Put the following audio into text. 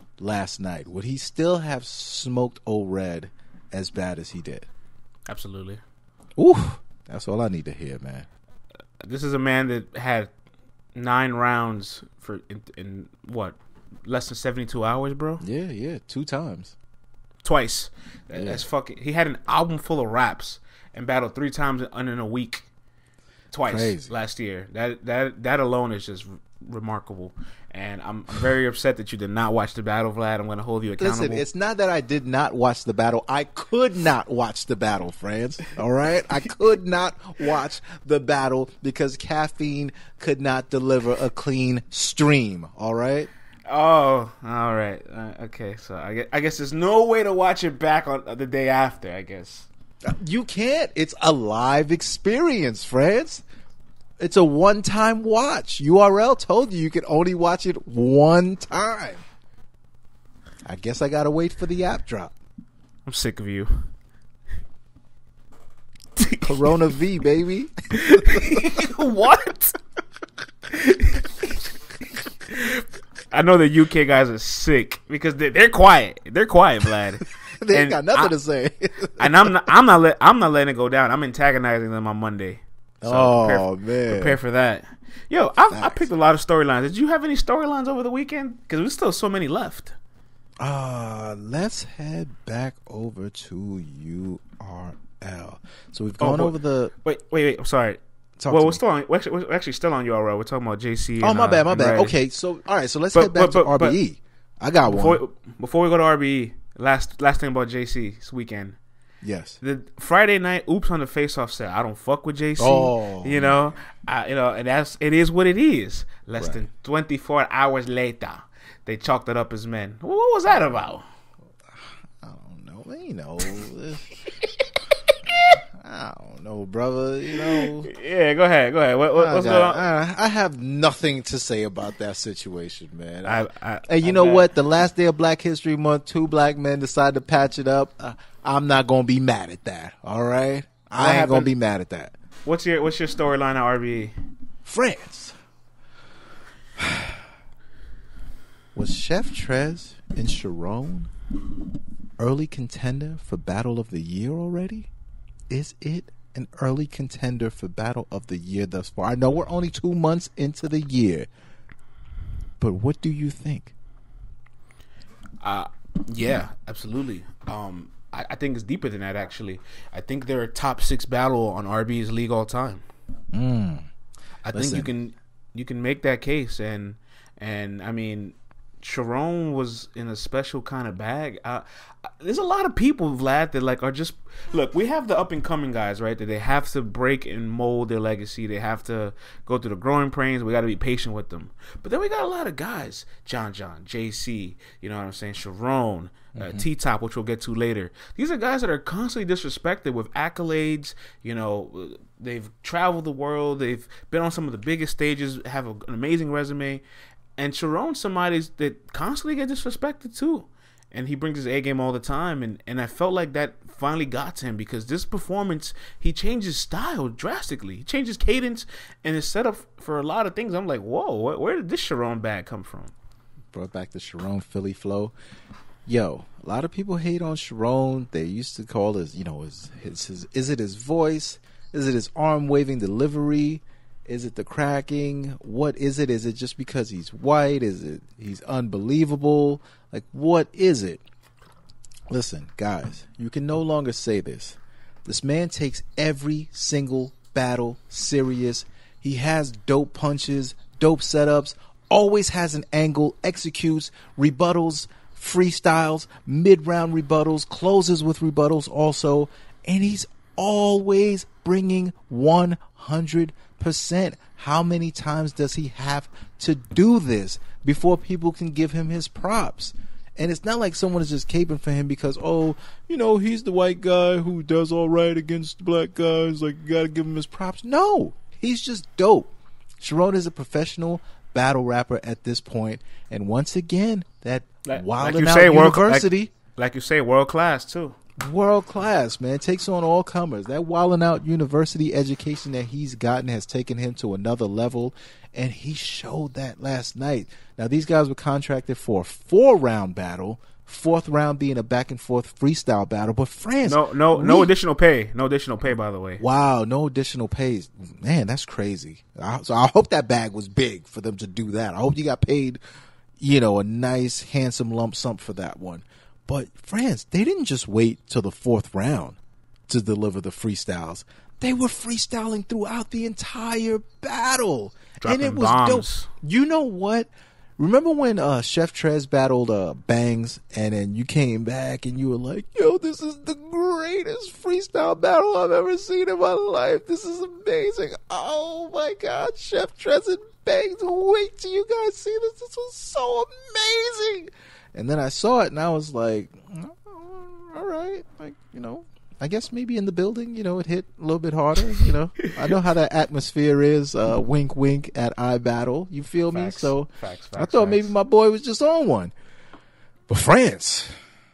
last night, would he still have smoked O Red as bad as he did? absolutely. Ooh, that's all I need to hear, man. This is a man that had nine rounds for in, in what less than seventy two hours, bro. Yeah, yeah, two times. Twice. That- That's fucking. He had an album full of raps and battled three times in, in a week. Twice Crazy. last year. That that that alone is just remarkable. And I'm very upset that you did not watch the battle, Vlad. I'm going to hold you accountable. Listen, it's not that I did not watch the battle. I could not watch the battle, friends. All right? I could not watch the battle because caffeine could not deliver a clean stream. All right? Oh, all right. Uh, okay, so I guess, I guess there's no way to watch it back on uh, the day after. I guess. You can't. It's a live experience, friends. It's a one time watch. URL told you you could only watch it one time. I guess I gotta wait for the app drop. I'm sick of you. Corona V, baby. what? I know the UK guys are sick because they're, they're quiet. They're quiet, Vlad. they ain't And got nothing I- to say. and I'm not, I'm not let, I'm not letting it go down. I'm antagonizing them on Monday. So prepare oh for, man. prepare for that. Yo, I, I picked a lot of storylines. Did you have any storylines over the weekend? Because there's still so many left. Uh, let's head back over to URL. So we've Oh, gone but- over the. Wait, wait, wait. I'm sorry. Talk well, we're me. still on. We're actually, we're actually still on URL. We're talking about JC. Oh my uh, bad, my and bad. Ray. Okay, so all right, so let's But- head back but- to but- but- RBE. I got one. Before before we go to RBE, last last thing about JC this weekend. Yes. The Friday night, oops on the face off said, "I don't fuck with JC." Oh. you know, I, you know, and that's it is what it is. Less Right. than twenty four hours later, they chalked it up as men. What was that about? I don't know. You know. I don't know, brother. You know. Yeah, go ahead, go ahead. What, what, I, what's going on? I, I have nothing to say about that situation, man. I, I, And you I know what? The last day of Black History Month, two black men decide to patch it up. Uh, I'm not gonna be mad at that. All right, I What ain't gonna be mad at that. What's your what's your storyline at RBE? France. Was Chef Trez and Sharon early contender for Battle of the Year already? Is it an early contender for Battle of the Year thus far? I know we're only two months into the year, but what do you think? Uh, yeah, absolutely. Um, I, I think it's deeper than that. Actually, I think they're a top six battle on RB's league all time. I think you can you can make that case, and and I mean, Sharon was in a special kind of bag. Uh, there's a lot of people, Vlad, that like are just look. We have the up and coming guys, right? That they have to break and mold their legacy. They have to go through the growing pains. We got to be patient with them. But then we got a lot of guys, John John, JC. You know what I'm saying? Sharon. Uh, T Top, which we'll get to later. These are guys that are constantly disrespected with accolades. You know, they've traveled the world. They've been on some of the biggest stages. Have a, an amazing resume. And Sharon's somebody that constantly gets disrespected too. And he brings his A game all the time. And, and I felt like that finally got to him because this performance, he changes style drastically. He changes cadence and his setup for a lot of things. I'm like, whoa, where, where did this Sharon bag come from? Brought back the Sharon Philly flow. Yo, a lot of people hate on Sharon. They used to call his, you know, his, his, his is it his voice? Is it his arm waving delivery? Is it the cracking? What is it? Is it just because he's white? Is it he's unbelievable? Like what is it? Listen, guys, you can no longer say this. This man takes every single battle serious. He has dope punches, dope setups, always has an angle, executes, rebuttals, freestyles, mid round rebuttals, closes with rebuttals also, and he's always bringing 100%. How many times does he have to do this before people can give him his props? And it's not like someone is just caping for him because, oh, you know, he's the white guy who does all right against the black guys. Like, you got to give him his props. No, he's just dope. Sharon is a professional battle rapper at this point, and once again, that Like, Wild like you say, world, University, like, like you say, world class too. World class, man, takes on all comers. That Wildin' Out University education that he's gotten has taken him to another level, and he showed that last night. Now, these guys were contracted for a four round battle, fourth round being a back and forth freestyle battle, but France. No, no, no additional pay. No additional pay, by the way. Wow, no additional pays. Man, that's crazy. I, so I hope that bag was big for them to do that. I hope you got paid, you know, a nice, handsome lump sum for that one. But France, they didn't just wait till the fourth round to deliver the freestyles. They were freestyling throughout the entire battle. and it was bombs. dope. You know what? Remember when uh, Chef Trez battled uh, Bangs, and then you came back and you were like, "Yo, this is the greatest freestyle battle I've ever seen in my life. This is amazing. Oh my God, Chef Trez and Bangs! Wait till you guys see this. This was so amazing." And then I saw it, and I was like, "Oh, "All right, like you know, I guess maybe in the building, you know, it hit a little bit harder. You know, I know how that atmosphere is. Uh, wink, wink at iBattle. You feel me? So Facts, I facts, thought maybe my boy was just on one. But France,